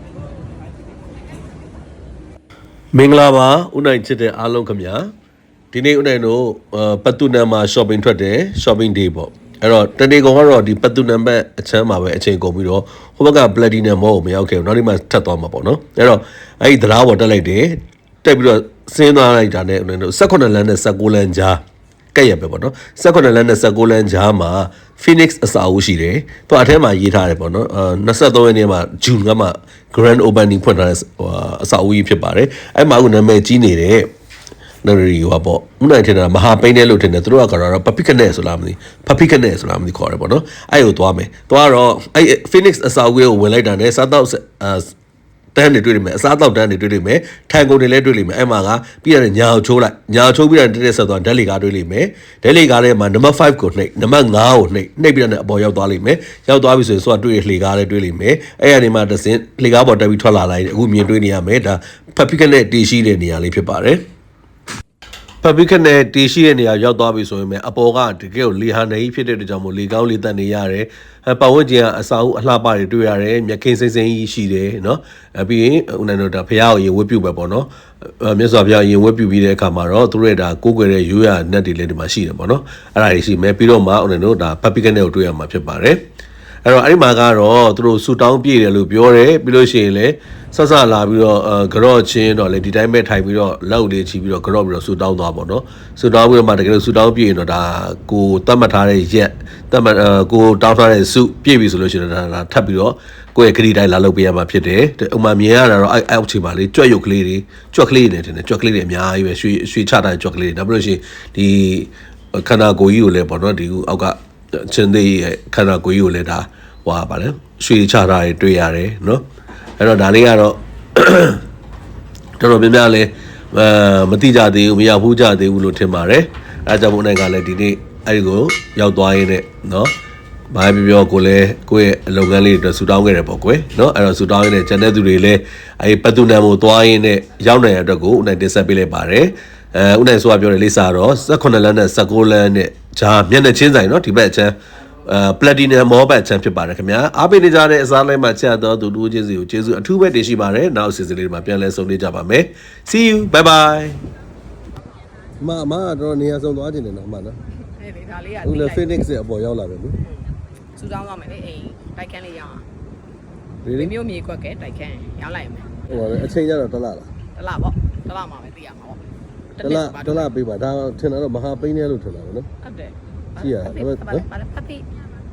မင်္ဂလာပါဦးနိုင်ချစ်တဲ့အားလုံးခင်ဗျာဒီနေ့ဦးနိုင်တို့အာပတ်တူနံမှာ shopping ထွက်တယ် shopping day ပေါ့အဲ့တော့တနေ့ကောင်ကတော့ဒီပတ်တူနံဘက်အချမ်းမှာပဲအချိန်ကုန်ပြီးတော့ဟိုဘက်က platinum မောကိုမရောက်ခဲ့ဘူးနောက်ဒီမှာထပ်သွားမှာပေါ့နော်အဲ့တော့အဲ့ဒီသရားပေါ်တက်လိုက်တယ်တက်ပြီးတော့ဆင်းသွားလိုက်တာနဲ့ဦးနိုင်တို့18လမ်းနဲ့19လမ်းကြား ကက်ရပဲပေါ့နော်18လမ်းနဲ့19လမ်းကြားမှာ Phoenix အစာအုပ်ရှိတယ်။သူအထဲမှာရေးထားတယ်ပေါ့နော်။အာ23ရက်နေ့မှာ June ကမှ Grand Opening ဖွင့်ထားတဲ့ဟိုအစာအုပ်ကြီးဖြစ်ပါတယ်။အဲ့မှာအခုနာမည်ကြီးနေတဲ့နော်ရီဟိုပေါ့ဦးနိုင်ထင်တာမဟာပိန်းတယ်လို့ထင်တယ်သူတို့ကကတော့ပပိကနဲ့ဆိုလားမသိပပိကနဲ့ဆိုလားမသိခေါ်တယ်ပေါ့နော်အဲ့ကိုသွားမယ်သွားတော့အဲ့ Phoenix အစာအုပ်ကိုဝင်လိုက်တာနဲ့စားတော့အာ တန်းတွေတွေ့လိမ့်မယ်အစားအသောက်တန်းတွေတွေ့လိမ့်မယ်ထိုင်ကုန်တွေလည်းတွေ့လိမ့်မယ်အဲ့မှာကပြီးရတယ်ညာကိုချိုးလိုက်ညာကိုချိုးပြီးတော့တက်တက်ဆက်သွားဓာတ်လီကားတွေ့လိမ့်မယ်ဓာတ်လီကားထဲမှာနံပါတ်5ကိုနှိပ်နံပါတ်9ကိုနှိပ်နှိပ်ပြီးတော့အပေါ်ရောက်သွားလိမ့်မယ်ရောက်သွားပြီဆိုရင်ဆိုတော့တွေ့ရလှေကားလည်းတွေ့လိမ့်မယ်အဲ့ရနေမှာတစ်စင်းလှေကားပေါ်တက်ပြီးထွက်လာလိုက်အခုမြင်တွေ့နေရမယ်ဒါဖက်ဖိကနဲ့တီရှိတဲ့နေရာလေးဖြစ်ပါတယ် ဖက်ဘီကနဲ့တီရှိတဲ့နေရာရောက်သွားပြီဆိုရင်ပဲအပေါ်ကတကယ်ကိုလေဟာနေကြီးဖြစ်တဲ့အတွက်ကြောင့်မို့လေကောင်းလေတက်နေရတယ်။ပတ်ဝန်းကျင်ကအစာအုပ်အလှပတွေတွေ့ရတယ်။မြခင်စိမ့်စိမ့်ကြီးရှိတယ်နော်။ပြီးရင်ဦးနိုင်တို့ဒါဖရာကိုရင်ဝတ်ပြုပဲပေါ့နော်။မြတ်စွာဘုရားရင်ဝတ်ပြုပြီးတဲ့အခါမှာတော့သူတို့ရဲ့ဒါကိုးကွယ်တဲ့ရိုးရာနတ်တွေလည်းဒီမှာရှိတယ်ပေါ့နော်။အဲ့ဒါတွေရှိမယ်။ပြီးတော့မှဦးနိုင်တို့ဒါဖက်ဘီကနဲ့ကိုတွေ့ရမှာဖြစ်ပါတယ်။ အဲ့တော့အဲ့ဒီမှာကတော့သူတို့ဆူတောင်းပြည့်တယ်လို့ပြောတယ်ပြီးလို့ရှိရင်လည်းဆက်ဆက်လာပြီးတော့အဲကြော့ချင်းတော့လေဒီတိုင်းပဲထိုင်ပြီးတော့လောက်လေးချီပြီးတော့ကြော့ပြီးတော့ဆူတောင်းသွားပါတော့ဆူတောင်းပြီးတော့မှတကယ်လို့ဆူတောင်းပြည့်ရင်တော့ဒါကိုတတ်မှတ်ထားတဲ့ရက်တတ်မှတ်အဲကိုတောင်းထားတဲ့စုပြည့်ပြီဆိုလို့ရှိရင်ဒါဒါထပ်ပြီးတော့ကိုယ့်ရဲ့ခရီးတိုင်းလာလုပ်ပေးရမှာဖြစ်တယ်ဥမာမြင်ရတာတော့အဲ့အောက်ချီပါလေကြွက်ရုပ်ကလေးတွေကြွက်ကလေးတွေနဲ့ထင်တယ်ကြွက်ကလေးတွေအများကြီးပဲရွှေရွှေချထားတဲ့ကြွက်ကလေးတွေဒါမှမဟုတ်ရှင်ဒီခန္ဓာကိုယ်ကြီးကိုလည်းပေါ့နော်ဒီအောက်က ကျင်းသေးရဲ့ခန္ဓာကိုယ်ကြီးကိုလည်းဒါဟွာပါလေရွှေချတာတွေတွေ့ရတယ်နော်အဲ့တော့ဒါလေးကတော့တော်တော်များများလဲမတိကြသေးဘူးမရောက်ဘူးကြသေးဘူးလို့ထင်ပါတယ်အဲ့ကြောင့်မို့နိုင်ကလည်းဒီနေ့အဲ့ဒီကိုရောက်သွားရင်းနဲ့နော်ဘာပြောပြောကိုလည်းကိုယ့်ရဲ့အလုပ်ငန်းလေးတွေအတွက်ဆူတောင်းခဲ့တယ်ပေါ့ကွယ်နော်အဲ့တော့ဆူတောင်းရင်းနဲ့ဂျန်တဲ့သူတွေလည်းအဲ့ဒီပတ်သူနံကိုသွားရင်းနဲ့ရောက်နိုင်ရတဲ့အတွက်ကိုဦးနိုင်တင်ဆက်ပေးလိုက်ပါတယ် အဲဦးနိုင်စိုးကပြောတဲ့လိစာတော့18လမ်းနဲ့19လမ်းနဲ့ဂျာမျက်နှာချင်းဆိုင်เนาะဒီဘက်ချမ်းအဲပလက်တီနမ်မောဘတ်ချမ်းဖြစ်ပါတယ်ခင်ဗျာအားပေးနေကြတဲ့အစားလိုက်မှာချက်တော်သူတူချင်းစီကိုကျေးဇူးအထူးပဲတင်ရှိပါတယ်နောက်စီစဉ်လေးတွေမှာပြန်လဲဆုံနေကြပါမယ် see you bye bye မမတော့နေရာဆုံးသွားခြင်းတယ်နော်မနော်အဲ့လေဒါလေးကဦးလည်း Phoenix ရဲ့အပေါ်ရောက်လာတယ်နော်စူတောင်းသွားမယ်လေအိမ်တိုက်ခန်းလေးရအောင်ဒီမျိုးမြေကွက်ကဲတိုက်ခန်းရောက်လိုက်မယ်ဟိုပါပဲအချိန်ကျတော့တလားလားတလားပေါ့တလားမှာပဲသိရမှာပေါ့ တစ်လတစ်လပေးပါဒါထင်တာတော့မဟာပိန်းနေလို့ထင်တာပဲနော်ဟုတ်တယ်ကြည့်ရဒါပေမဲ့ဖတ်ဖတ်ဖတ်ဖတ်